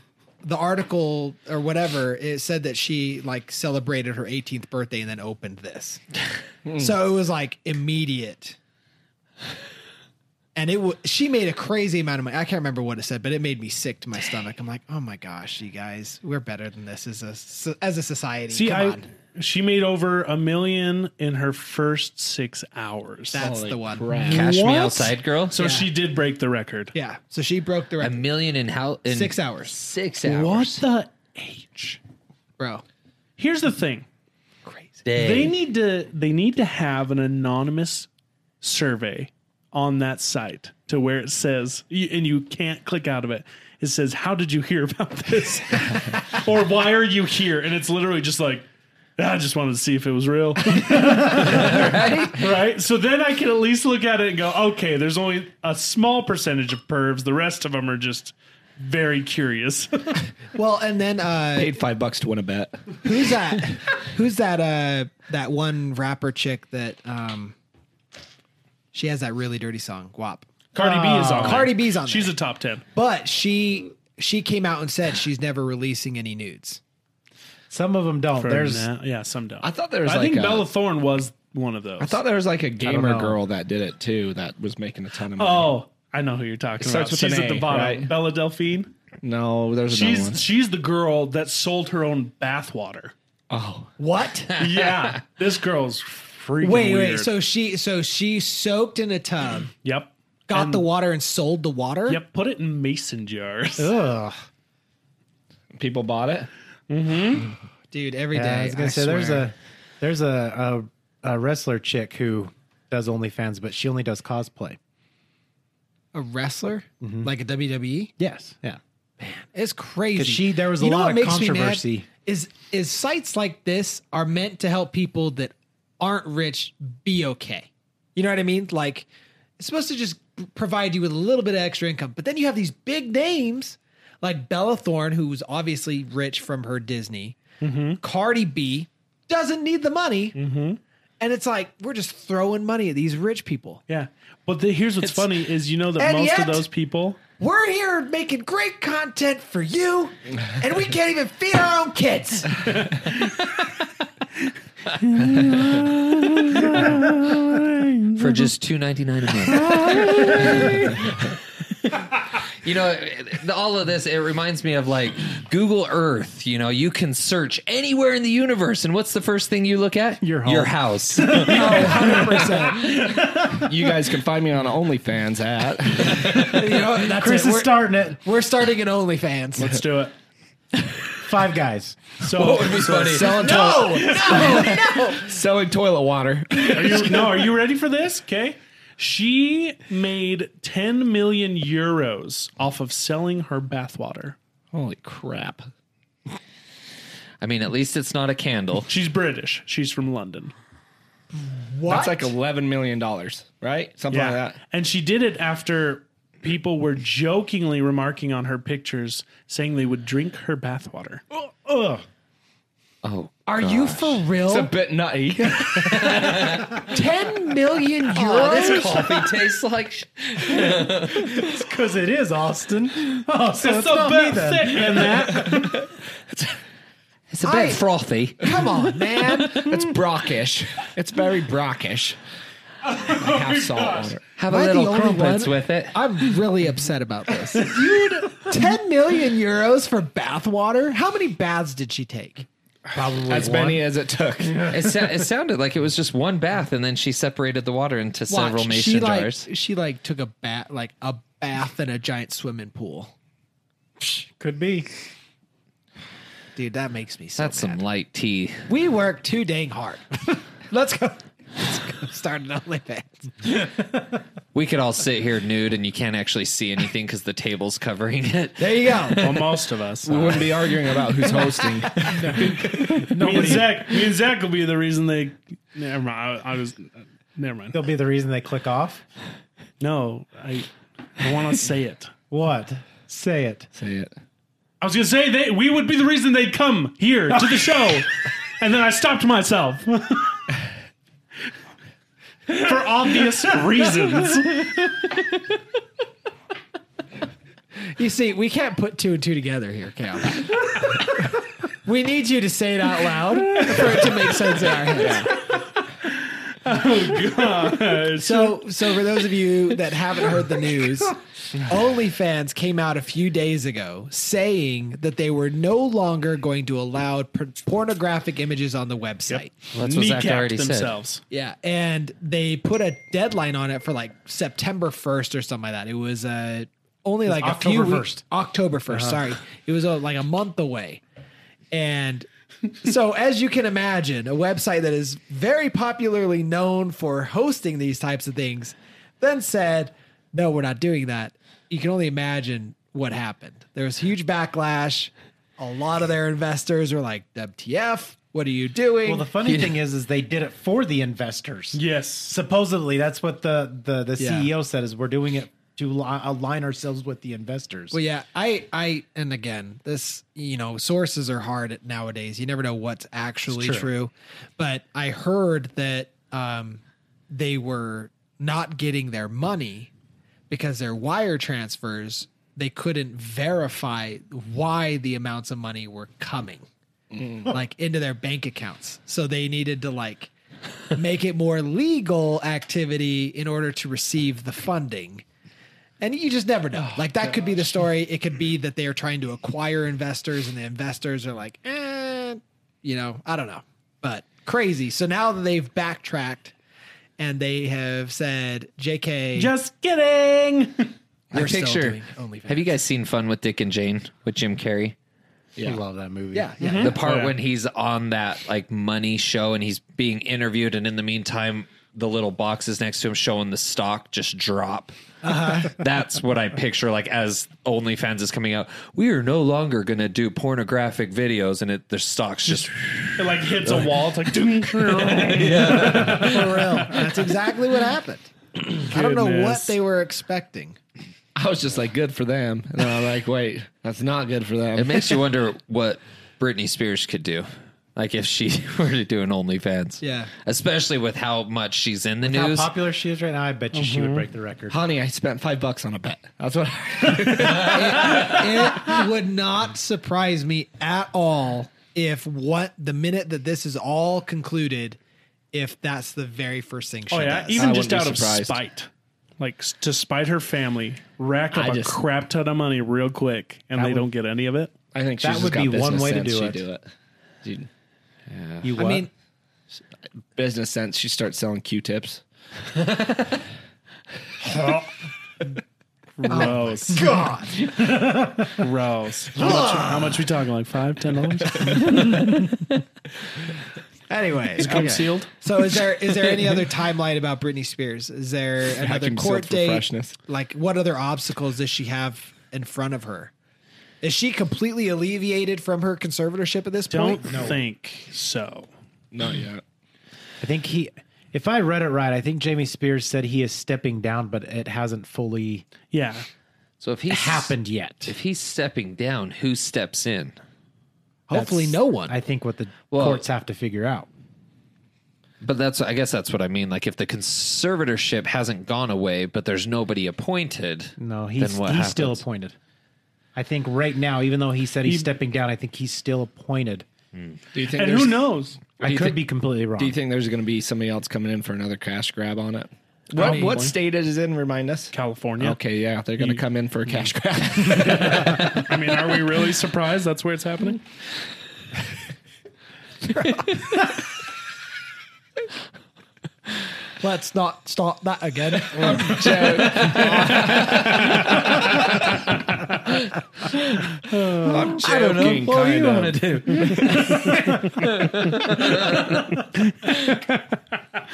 the article or whatever it said that she like celebrated her 18th birthday and then opened this. so it was like immediate. And it was she made a crazy amount of money. I can't remember what it said, but it made me sick to my stomach. I'm like, "Oh my gosh, you guys, we're better than this as a so- as a society." See, Come I, on. she made over a million in her first six hours. That's the one. Cash What? me outside, girl. so she did break the record. Yeah. So she broke the a record. million in how in 6 hours, Six hours. What the H? bro. Here's the thing. Crazy. Day. They need to they need to have an anonymous survey on that site to where it says, you- and you can't click out of it. It says, "How did you hear about this?" or "Why are you here?" And it's literally just like, "I just wanted to see if it was real." right? So then I can at least look at it and go, okay, there's only a small percentage of pervs. The rest of them are just very curious. Well, and then uh, Paid five bucks to win a bet. who's that? Who's that? Uh, that one rapper chick that um, she has that really dirty song, WAP. Cardi B is on. there. Ah, Cardi B's on. She's there. a top ten. but she she came out and said she's never releasing any nudes. Some of them don't. There's Nah, yeah, some don't. I thought there was I like think a- Bella Thorne was one of those. I thought there was like a gamer know. girl that did it too that was making a ton of money. oh, I know who you're talking about. starts with She's an at the A, bottom. right? Bella Delphine. No, there's another one. She's she's the girl that sold her own bathwater. Oh, What? Yeah, this girl's freaking wait, wait. weird. So she so she soaked in a tub, yep, got the water, and sold the water. yep. Put it in mason jars. ugh. people bought it. dude. Every day. Yeah, I was gonna say there's swear. a there's a, a a wrestler chick who does OnlyFans, but she only does cosplay. a wrestler Mm-hmm. like a E? WWE. Yes. Yeah. It's crazy. 'Cause she- there was a You know lot what of makes me mad controversy. Is is sites like this are meant to help people that aren't rich be okay. You know what I mean? Like it's supposed to just provide you with a little bit of extra income, but then you have these big names like Bella Thorne, who's obviously rich from her Disney. Mm-hmm. Cardi B doesn't need the money, and it's like we're just throwing money at these rich people. Yeah, but the, here's what's funny is you know that And most of yet- those people We're here making great content for you, and we can't even feed our own kids. Mm-hmm. for just two ninety nine a month. you know, it- all of this it reminds me of like Google Earth. You know, you can search anywhere in the universe, and what's the first thing you look at? Your home. Your house. You guys can find me on OnlyFans at. You know, that's Chris it. is We're, starting it. we're starting an OnlyFans. let's do it. Five guys. So Selling no, no, no. Selling toilet water. Are you, no, are you ready for this? Okay. She made 10 million euros off of selling her bathwater. Holy crap! I mean, at least it's not a candle. She's British. She's from London. What? That's like eleven million dollars, right? Something like that. And she did it after people were jokingly remarking on her pictures, saying they would drink her bathwater. Oh, Are you for real? Oh. It's a bit nutty. Ten million euros. this coffee tastes like. sh- Because it is Austin. Oh, so it's, So not me bit then. thick in that. It's a bit I- frothy. Come on, man. it's brockish. It's very brockish. Oh I have salt water. Have Am a I the little only crumpets one? with it. I'm really upset about this, dude. Ten million euros for bathwater. How many baths did she take? Probably As many as it took. It, sa- it sounded like it was just one bath, and then she separated the water into several Watch, mason she jars. like she like took a bath like a bath in a giant swimming pool. could be. Dude, that makes me so That's some light tea. We work too dang hard. Let's go. Let's go start an OnlyFans. We could all sit here nude, and you can't actually see anything because the table's covering it. There you go. Well, most of us. We wouldn't be arguing about who's hosting. Me and Zach. Me and Zach will be the reason they. Never mind. I, I was. Never mind. They'll be the reason they click off. No, I. I want to say it. What? Say it. Say it. I was gonna say they we would be the reason they'd come here to the show, and then I stopped myself for obvious reasons. You see, we can't put two and two together here, Cal. we need you to say it out loud for it to make sense in our heads. So, so for those of you that haven't heard the news, OnlyFans came out a few days ago saying that they were no longer going to allow por- pornographic images on the website. That's what Zach Kneecapped already said. themselves. Yeah, and they put a deadline on it for like September 1st or something like that. It was uh, only like a few October Uh-huh. weeks- 1st. October 1st, sorry. It was uh, like a month away. And so as you can imagine, a website that is very popularly known for hosting these types of things then said, no, we're not doing that. You can only imagine what happened. There was huge backlash. A lot of their investors were like, WTF, what are you doing? Well, the funny thing is, is they did it for the investors. Yes. Supposedly, that's what the the the Yeah. CEO said is we're doing it to li- align ourselves with the investors. Well, yeah, I, I, and again, this, you know, sources are hard nowadays. You never know what's actually true. but I heard that um, they were not getting their money because their wire transfers they couldn't verify why the amounts of money were coming, like into their bank accounts. So they needed to like make it more legal activity in order to receive the funding. And you just never know. like that could be the story. It could be that they are trying to acquire investors, and the investors are like, eh, you know, I don't know, but crazy. So now that they've backtracked and they have said, "JK, Just kidding. we're Your still picture. doing OnlyFans." Have you guys seen Fun with Dick and Jane with Jim Carrey? I love that movie. Yeah, Hmm? Oh, yeah. The part yeah. when he's on that like money show and he's being interviewed, and in the meantime, the little boxes next to him showing the stock just drop. Uh-huh. That's what I picture like as OnlyFans is coming out. We are no longer going to do pornographic videos, and it the stocks just It like hits a wall. It's like, ding. For real. That's exactly what happened. I don't know what Goodness. they were expecting. I was just like, good for them. And then I'm like, wait, that's not good for It them. makes you wonder what Britney Spears could do. Like if she were to do an OnlyFans. Yeah. Especially with how much she's in the How news. popular she is right now, I bet you she would break the record. Honey, I spent five bucks on a bet. That's what. It would not surprise me at all if what the minute that this is all concluded, if that's the very first thing she Oh yeah, does. even I just wouldn't out be of surprised. spite, like s- to spite her family, rack up I a just- Oh crap ton of money real quick, and they don't get any of it. I think she's That just would got be business one way to sense. do She'd it. do it. Dude, You I what? mean, business sense. She starts selling Q-tips. Gross, God. gross. How much? How much we talking? Like five, ten dollars? Anyway, Cum sealed. so is there is there any other timeline about Britney Spears? Is there another himself court for date? freshness. Like, what other obstacles does she have in front of her? Is she completely alleviated from her conservatorship at this point? Don't think so. Not yet. I think he, if I read it right, I think Jamie Spears said he is stepping down, but it hasn't fully Yeah, so if he happened yet. if he's stepping down, who steps in? Hopefully, That's, no one. I think what the Well- courts have to figure out. But that's I guess that's what I mean. Like if the conservatorship hasn't gone away, but there's nobody appointed. No, he's then what he's still happens? appointed. I think right now, even though he said he's He- stepping down, I think he's still appointed. Do you think? and there's- who knows? I you could thi- be completely wrong. Do you think there's going to be somebody else coming in for another cash grab on it? I What, mean- what state it is in? Remind us. California. Okay, yeah, they're going to come in for a cash grab. I mean, are we really surprised that's where it's happening? Let's not start that again. I'm joking, kind of. to do?